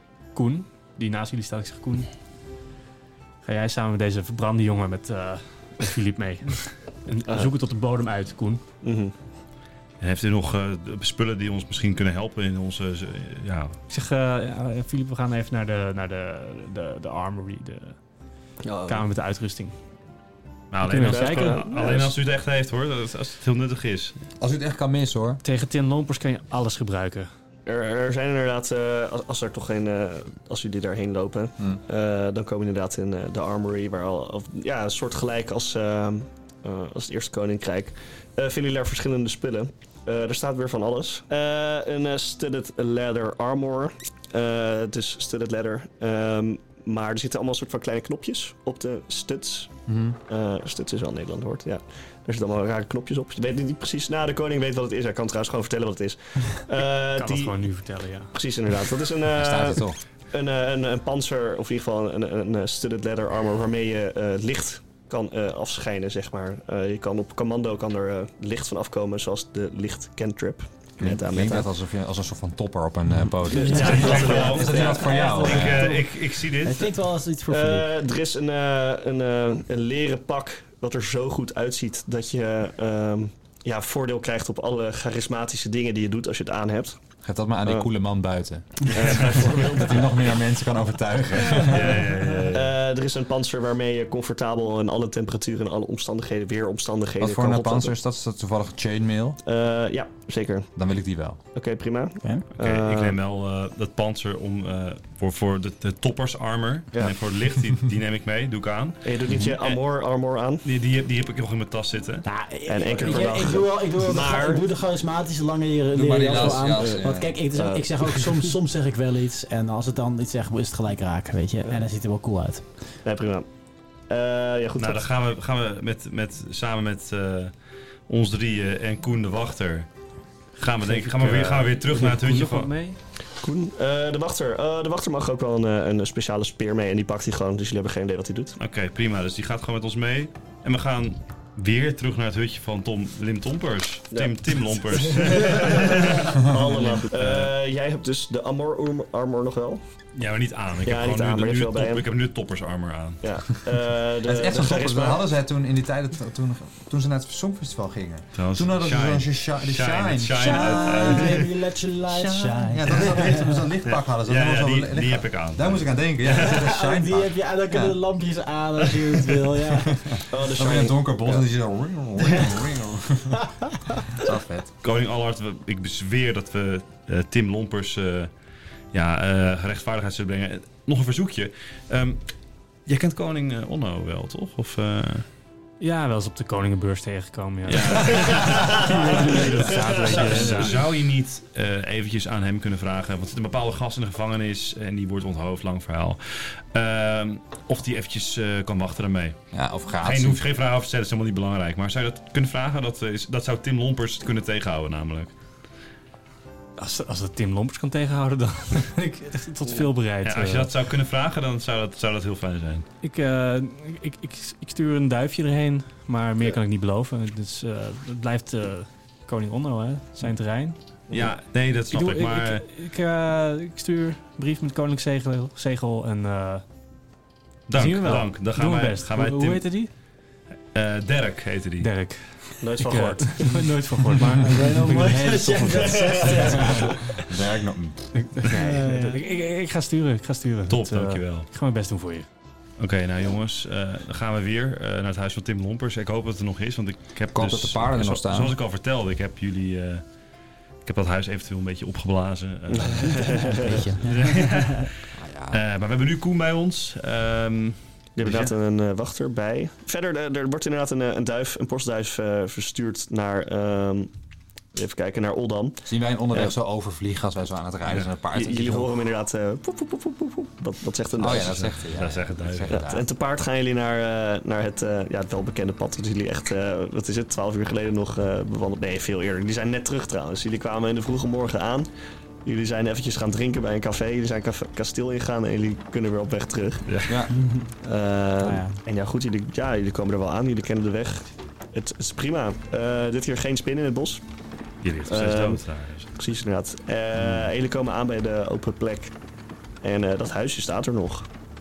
Koen, die naast jullie staat, ik zeg Koen, ga jij samen met deze verbrande jongen met, eh met Filip mee. En zoek het tot de bodem uit, Koen. Mhm. Heeft u nog eh, spullen die ons misschien kunnen helpen in onze... eh, z- ja, Nou, Ik zeg, eh, ja, eh, Filip, we gaan even naar de, naar de, de, de armory, de kamer met de uitrusting. nou, alleen, kunnen als, we kijken. alleen- alleen als u het echt heeft hoor, dat- als het heel nuttig is. Als u het echt kan missen hoor. Tegen Tim Lompers kan je alles gebruiken. Er, er zijn inderdaad, eh, als, als er toch geen, eh, als jullie daarheen lopen, Hm. Hmm. eh, dan komen inderdaad in eh, de armory, waar al, of, ja, een soort gelijk als, ehm, eh, als het Eerste Koninkrijk, eh, vinden jullie daar verschillende spullen. Eh, er staat weer van alles. Eh, een eh, studded leather armor, Eh, het is studded leather, Ehm, maar er zitten allemaal soort van kleine knopjes op de studs. Mhm. Eh, dus dit is wel een Nederland woord, ja. Er zitten allemaal rare knopjes op. Je weet niet precies. Nou, de koning weet wat het is. Hij kan trouwens gewoon vertellen wat het is. Eh, Ik kan die, het gewoon nu vertellen, ja. Precies, inderdaad. Dat is een, eh, Daar staat het toch. een, eh, een, een panzer, of in ieder geval een, een, een studded leather armor... waarmee je eh, het licht kan eh, afschijnen, zeg maar. Eh, je kan op commando kan er eh, licht van afkomen, zoals de licht cantrip. Meta, Klinkt meta. dat alsof je als een soort van topper op een eh, podium Ja. zit. Ja, dat wel. Is dat inderdaad voor jou? Ik, eh? eh, ik, ik zie Het dit. klinkt wel als iets voor Filip. Eh, er is een, eh, een, eh, een leren pak wat er zo goed uitziet dat je ehm, ja, voordeel krijgt op alle charismatische dingen die je doet als je het aan hebt. Geef dat maar aan die Eh. coole man buiten. Eh, bijvoorbeeld. Dat hij nog meer mensen kan overtuigen. Ja, ja, ja, ja. Eh, er is een panzer waarmee je comfortabel in alle temperaturen en alle omstandigheden, weeromstandigheden. Wat voor kan een rondlopen. panzer is dat? Is dat toevallig chainmail? Eh, ja, zeker. Dan wil ik die wel. Oké, prima. Oké, ik Eh, neem wel eh, dat panzer om, eh, voor, voor de, de toppers armor. Ja. En voor het licht, die, die neem ik mee, doe ik aan. En Eh, je doet niet Eh. je armor, armor aan. Die, die, heb- die heb ik nog in mijn tas zitten. Nou, ik- En één keer ik- per ik- dag. Ik doe wel, ik doe wel Maar- de, ik doe de charismatische lange leren Doe maar die leren jas wel aan. jas, jas, ja. Want kijk, ik, Eh. ik zeg ook soms, soms zeg ik wel iets. En als het dan iets zeg, is het gelijk raken, weet je. En dan ziet er wel cool uit. Nee, prima. Eh, ja, goed. Nou, dan dat- gaan we, gaan we met, met, samen met eh, ons drieën en Koen de Wachter. Gaan we, denk, ik- eh, gaan we, weer, gaan we weer terug naar het Doe je hutje nog wat van. mee? Koen, eh, de wachter. Eh, de wachter mag ook wel een, eh, een speciale speer mee en die pakt hij gewoon. Dus jullie hebben geen idee wat hij doet. Oké, prima. Dus die gaat gewoon met ons mee. En we gaan weer terug naar het hutje van Tom Lim Tompers. Ja. Tim, Tim Lompers. Oh, Allemaal. Eh, jij hebt dus de armor, armor- armor nog wel. ja, maar niet aan. Ik, Ja, heb, niet gewoon aan, nu, maar nu is wel het bij top- hem. ik heb nu het toppersarmor aan. Ja. Eh, de, het is echt de zo'n Eh, topper. charisma- Dat hadden zij toen in die tijd dat- toen, toen ze naar het Songfestival gingen. Trouwens, Toen hadden ze shine. zo'n shine. de Shine, shine. shine uit- uit- Ah, Baby, let your light shine. Ja, dat is dat licht, zo'n lichtpak hadden ze. Ja, Dat was ja, wel die- een die lichtpak. heb ik aan. Daar moest ik aan denken. Ja, dat is een En shine Oh, die heb je, en dan kunnen de lampjes aan als je het wil, ja. Oh, de Dan ben je in Shining. het donker bos en die zit zo... ringel, ringel, ringel. Dat is wel vet. Koning Allard, we- ik bezweer dat we eh, Tim Lompers eh, ja, eh, rechtvaardigheid zullen brengen. Eh, Nog een verzoekje. Ehm, jij kent koning eh, Onno wel, toch? Of, eh, Ja, wel eens op de Koningenbeurs tegengekomen. Ja. ja. Ja, Zou- ja. Zou je niet eh, eventjes aan hem kunnen vragen? Want er zit een bepaalde gast in de gevangenis en die wordt onthoofd, lang verhaal. Ehm, of die eventjes eh, kan wachten daarmee. Ja, of gaat Geen, hoeft geen vraag over te stellen, is helemaal niet belangrijk. Maar zou je dat kunnen vragen? Dat, eh, is, dat zou Tim Lompers het kunnen tegenhouden, namelijk. Als, als dat Tim Lompers kan tegenhouden, dan ben ik echt tot veel bereid. eh. Ja, als je dat zou kunnen vragen, dan zou dat, zou dat heel fijn zijn. ik, eh, ik, ik, ik stuur een duifje erheen, maar meer kan ik niet beloven. Dus eh, het blijft eh, Koning Onno, hè? zijn terrein. Ja, nee, dat snap doe- ik. maar ik, ik, eh, ik stuur een brief met Koninklijk Zegel, zegel en eh, dank, zien we wel. dank. Dan gaan doe wij, mijn best. gaan wij hoe, Tim... hoe heette die? Eh, Dirk heette die. Dirk. Nooit van Ik, eh, gehoord. nooit van gehoord, maar ik vind het een hele toffe vent. Werk nog. Nee, Eh, ik, ik, ik ga sturen, ik ga sturen. Top, Dat, eh, dankjewel. Ik ga mijn best doen voor je. Oké, nou jongens, eh, dan gaan we weer eh, naar het huis van Tim Lompers. Ik hoop dat het er nog is, want ik heb hoop dus, dat de paarden er zo- nog staan. Zoals ik al vertelde, ik heb jullie, eh, ik heb dat huis eventueel een beetje opgeblazen. Eh, Beetje. eh, maar we hebben nu Koen bij ons. Ehm, Je hebt inderdaad een eh, wachter bij. Verder, eh, er wordt inderdaad een, eh, een duif, een postduif eh, verstuurd naar, ehm, even kijken, naar Oldam. Zien wij een onderweg zo overvliegen als wij zo aan het rijden zijn een paard. J- jullie horen hem inderdaad, eh, poep, poep, poep, poep, poep, poep. Dat, dat zegt een Oh duif. ja, dat zegt hij. ja. Dat zegt het Dat zegt duidelijk. hij, Ja, ja. en te paard gaan jullie naar, eh, naar het, eh, ja, het welbekende pad. Dat jullie echt, eh, wat is het, twaalf uur geleden nog eh, bewandeld. Nee, veel eerder. Die zijn net terug trouwens. Jullie kwamen in de vroege morgen aan. Jullie zijn eventjes gaan drinken bij een café. Jullie zijn café- kasteel ingegaan en jullie kunnen weer op weg terug. Ja. Eh, En ja, goed, jullie, ja, jullie komen er wel aan. Jullie kennen de weg. Het is prima. Eh, dit keer geen spin in het bos. Jullie hebben zes Ehm, dood daar. dus. Precies, inderdaad. Eh, Jullie komen aan bij de open plek. En eh, dat huisje staat er nog.